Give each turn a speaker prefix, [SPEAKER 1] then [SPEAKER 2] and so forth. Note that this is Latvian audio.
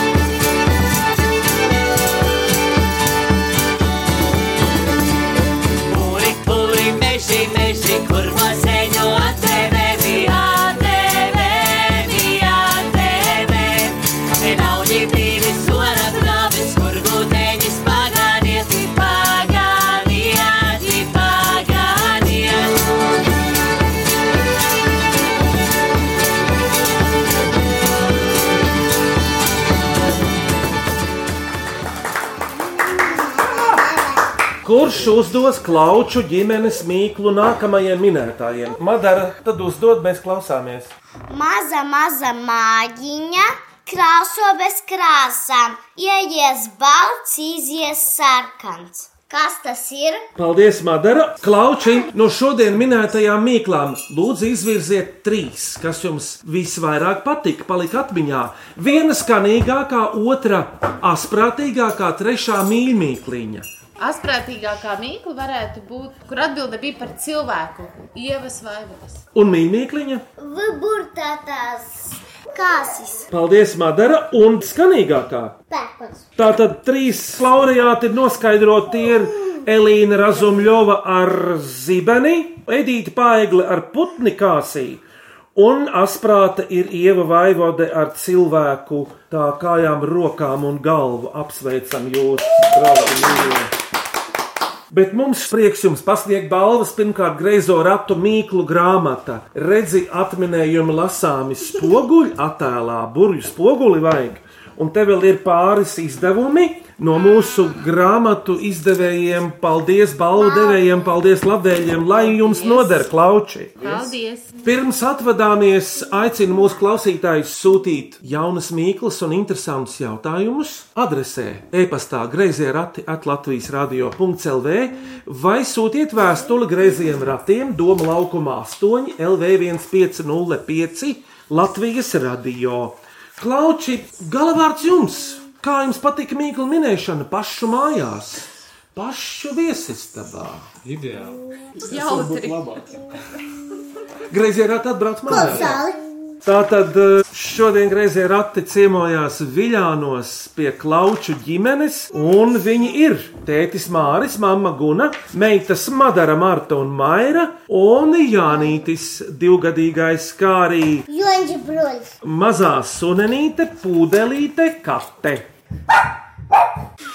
[SPEAKER 1] Puri, puri, meži, meži, kur mazeņu atdevē, bija atdevē, bija atdevē. Te nav ģipīri sora pravis, kur gūteņis pagāniet, i pagāniet, i pagāniet.
[SPEAKER 2] Kurš uzdos klauču ģimenes mīklu nākamajiem minētājiem? Madara, tad uzdod, mēs klausāmies.
[SPEAKER 3] maza, maza māģiņa. Krāso bez krāsām, ieies balts, izies sarkans. Kas tas ir?
[SPEAKER 2] Paldies, Madara! Klauči no šodien minētajām mīklām, lūdzu, izvirziet trīs, kas jums visvairāk patika, palika atmiņā. Viena skanīgākā, otra asprātīgākā, trešā mīļmīkliņa.
[SPEAKER 4] Asprātīgākā mīkla varētu būt, kur atbilde bija par cilvēku, ievas vai vas.
[SPEAKER 2] Un mīļmīkliņa?
[SPEAKER 3] Viburtētās kāsis,
[SPEAKER 2] Paldies, Madara! Un skanīgākā!
[SPEAKER 3] pērkons.
[SPEAKER 2] Tātad trīs laureāti ir noskaidroti. Tie ir Elīna Razumļova ar zibeni, Edīta Pāigle ar putni kāsī. Un asprāta ir ieva vaivode ar cilvēku tā kājām, rokām un galvu. Apsveicam jūs, draugi! mīļie! Bet mums prieks jums pasniegt balvas pirmkārt greizo ratu mīklu grāmata. Redzi, atminējumi lasāmi spoguļu attēlā, burbuļu spoguli vajag. Un te vēl ir pāris izdevumi no mūsu grāmatu izdevējiem. Paldies balvu devējiem, paldies labdējiem, lai jums noder klauči!
[SPEAKER 4] Paldies!
[SPEAKER 2] Pirms atvadāmies, aicinu mūsu klausītājus sūtīt jaunas mīklas un interesantus jautājumus. Adresē e-pastā grazījā rati atlatvijas radio.clv vai sūtiet vēstuli grazījiem ratiem Doma laukumā 8 LV 1505. Latvijas radio. Klauči, galvārds jums! Kā jums patika mīkla minēšana pašu mājās, pašu viesistabā?
[SPEAKER 5] Ideāli.
[SPEAKER 6] Jautri.
[SPEAKER 2] Grazījā rāta atbrauc mājās. Tātad eh, šodien Greizē Rati ciemojās Viļānos pie Klauču ģimenes, un viņi ir tētis Māris, mamma Guna, meitas Madara Marta un Maira, un Jānītis divgadīgais, kā arī
[SPEAKER 3] Joņģi broļs.
[SPEAKER 2] mazā sunenīte, pūdelīte, kate.